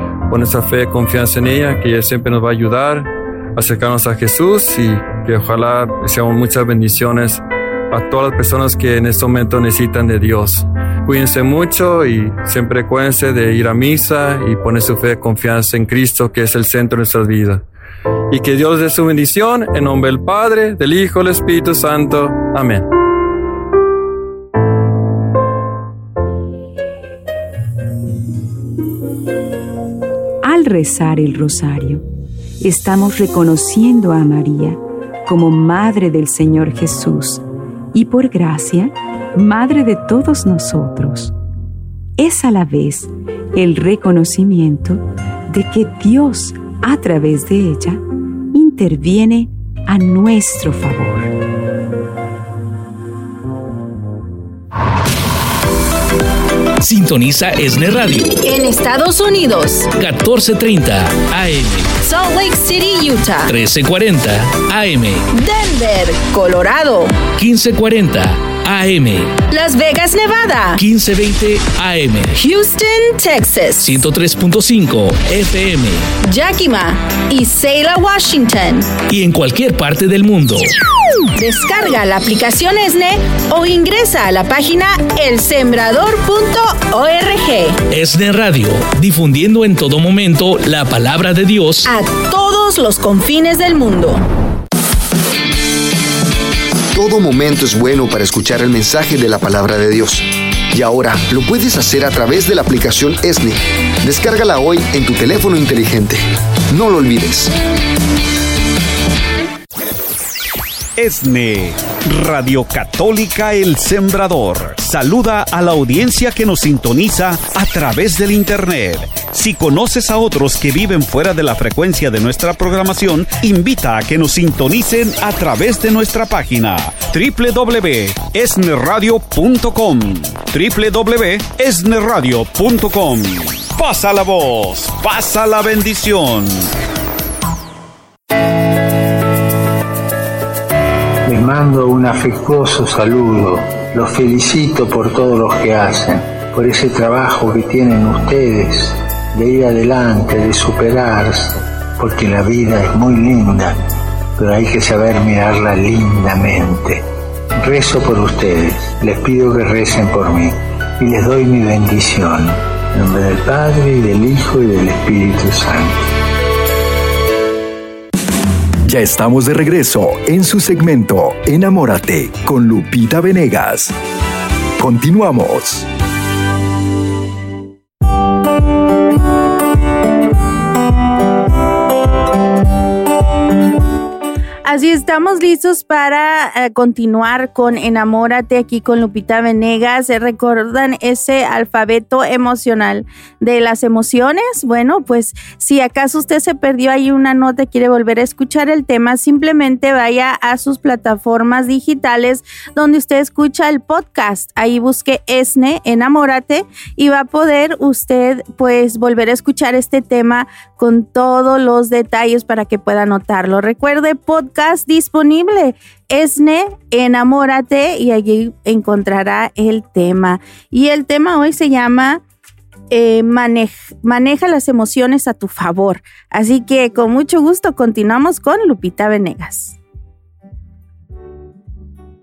con esa fe, confianza en ella, que ella siempre nos va a ayudar a acercarnos a Jesús y que ojalá seamos muchas bendiciones a todas las personas que en este momento necesitan de Dios. Cuídense mucho y siempre cuídense de ir a misa y poner su fe de confianza en Cristo, que es el centro de nuestra vida. Y que Dios dé su bendición en nombre del Padre, del Hijo, del Espíritu Santo. Amén. Al rezar el rosario, estamos reconociendo a María como Madre del Señor Jesús y por gracia, Madre de todos nosotros. Es a la vez el reconocimiento de que Dios, a través de ella, interviene a nuestro favor. Sintoniza Esne Radio. En Estados Unidos. 1430 AM. Salt Lake City, Utah. 1340 AM. Denver, Colorado. 1540 AM. Las Vegas, Nevada. 1520 AM. Houston, Texas. 103.5 FM. Yakima y Selah, Washington. Y en cualquier parte del mundo. Descarga la aplicación ESNE o ingresa a la página elsembrador.org. ESNE Radio, difundiendo en todo momento la palabra de Dios a todos los confines del mundo. Todo momento es bueno para escuchar el mensaje de la palabra de Dios. Y ahora lo puedes hacer a través de la aplicación ESNE. Descárgala hoy en tu teléfono inteligente. No lo olvides. ESNE, Radio Católica El Sembrador. Saluda a la audiencia que nos sintoniza a través del Internet. Si conoces a otros que viven fuera de la frecuencia de nuestra programación, invita a que nos sintonicen a través de nuestra página www.esneradio.com www.esneradio.com Pasa la voz, pasa la bendición. Mando un afectuoso saludo. Los felicito por todo lo que hacen, por ese trabajo que tienen ustedes de ir adelante, de superarse, porque la vida es muy linda, pero hay que saber mirarla lindamente. Rezo por ustedes, les pido que recen por mí y les doy mi bendición. En nombre del Padre y del Hijo y del Espíritu Santo. Ya estamos de regreso en su segmento Enamórate con Lupita Venegas. Continuamos. Así estamos listos para eh, continuar con Enamórate aquí con Lupita Venegas. ¿Recuerdan ese alfabeto emocional de las emociones? Bueno, pues si acaso usted se perdió ahí una nota y quiere volver a escuchar el tema, simplemente vaya a sus plataformas digitales donde usted escucha el podcast. Ahí busque ESNE, Enamórate, y va a poder usted pues volver a escuchar este tema con todos los detalles para que pueda notarlo. Recuerde podcast podcast disponible. Esne, enamórate y allí encontrará el tema. Y el tema hoy se llama eh, maneja las emociones a tu favor. Así que con mucho gusto continuamos con Lupita Venegas.